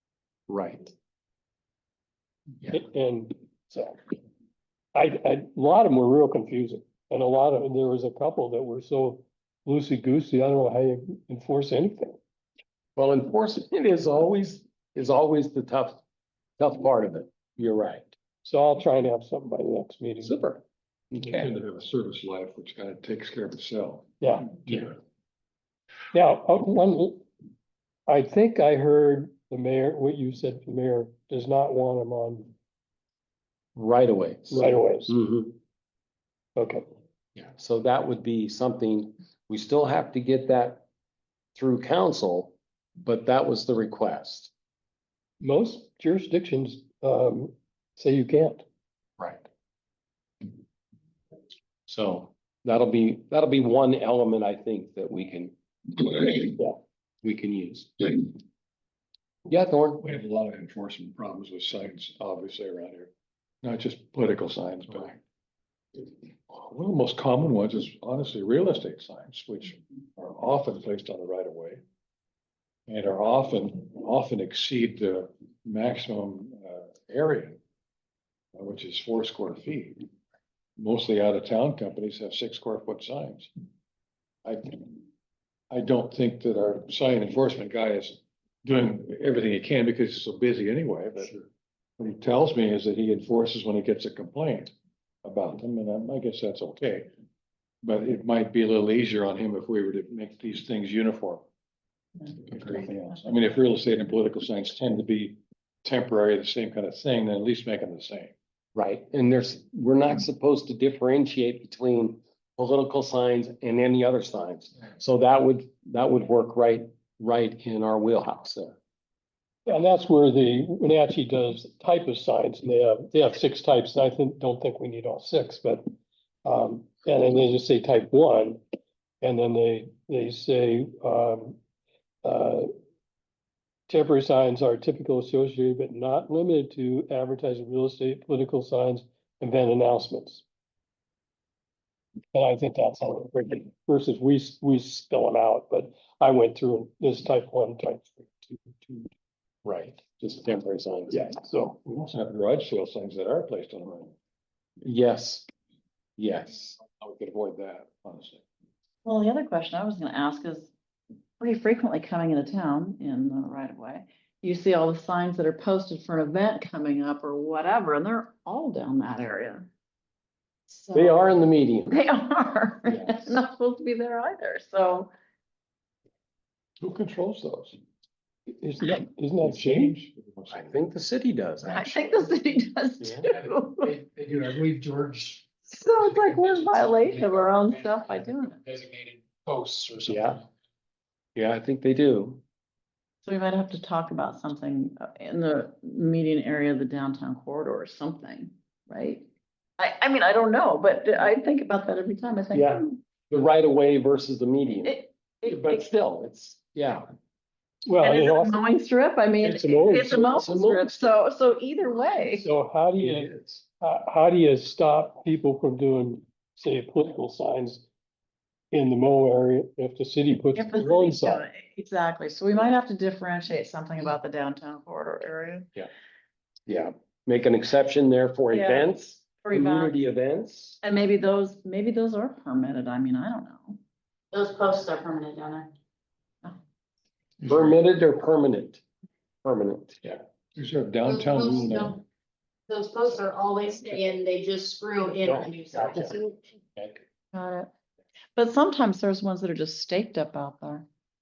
Right. Yeah, And so. I, I, a lot of them were real confusing and a lot of, there was a couple that were so loosey goosey, I don't know how you enforce anything. well, enforcement is always, is always the tough, tough part of it. You're right. So I'll try and have something by the next meeting. Mm-hmm. Super. They Okay. tend to have a service life, which kind of takes care of itself. Yeah. Yeah. Now, uh, one, I think I heard the mayor, what you said, the mayor does not want them on Right away. right away. Mhm. Okay, Yeah, so that would be something, we still have to get that through council, but that was the request. most jurisdictions, um, say you can't. Right. So that'll be, that'll be one element, I think, that we can, we can use. We Yeah, Thorn? have a lot of enforcement problems with signs, obviously, around here. Not just political signs, but one of the most common ones is honestly real estate signs, which are often placed on the right of way. And are often, often exceed the maximum uh, area, uh, which is four square feet. Mostly out of town companies have six square foot signs. I, I don't think that our sign enforcement guy is doing everything he can because he's so busy anyway, but what he tells me is that he enforces when he gets a complaint about them, and I- I guess that's okay. But it might be a little easier on him if we were to make these things uniform. If nothing else. I mean, if real estate and political signs tend to be temporary, the same kind of thing, then at least make them the same. Right, and there's, we're not supposed to differentiate between political signs and any other signs. So that would, that would work right, right in our wheelhouse there. And that's where the, Wenatchee does type of signs, and they have, they have six types, and I think, don't think we need all six, but. Um, and then they just say type one, and then they, they say, um, uh. Temporary signs are typical associated, but not limited to advertising, real estate, political signs, event announcements. And I think that's how, it versus we, we spell them out, but I went through this type one, type two, two, Right. Just temporary signs. yeah, so, We also have garage sale signs that are placed on the road. Yes, yes, I could avoid that, honestly. Well, the other question I was gonna ask is, pretty frequently coming into town in the right of way, you see all the signs that are posted for an event coming up or whatever, and they're all down that area. they So- are in the medium. They are. Yes. Not supposed to be there either, so. Who controls those? isn't that, isn't that shady? change? I think the city does, I actually. think the city does Yeah. too. They, they do, I believe George. So it's like we're in violation of our own stuff by doing it. Designated posts or something. Yeah. Yeah, I think they do. So we might have to talk about something uh, in the median area of the downtown corridor or something, right? I, I mean, I don't know, but I think about that every time. I think. Yeah. hmm, The right of way versus the medium. It, it, But it- still, it's, yeah, Well, and and is it a also, mowing strip? I mean, It's a mowing it's a strip. mowing It's a mowing strip, so, so either way. so how do it you, is. how, how do you stop people from doing, say, political signs? In the Mo area, if the city puts if the their own city's doing sign, it, Exactly. So we might have to differentiate something about the downtown corridor area. Yeah, make an exception there for Yeah. events, for events. community events. And maybe those, maybe those are permitted. I mean, I don't know. Those posts are permanent, don't they? Mm-hmm. Permitted or permanent? Permanent. Is there a Those downtown posts rule now? don't- Those posts are always in, they just screw in a new sign. Got it. But sometimes there's ones that are just staked up out there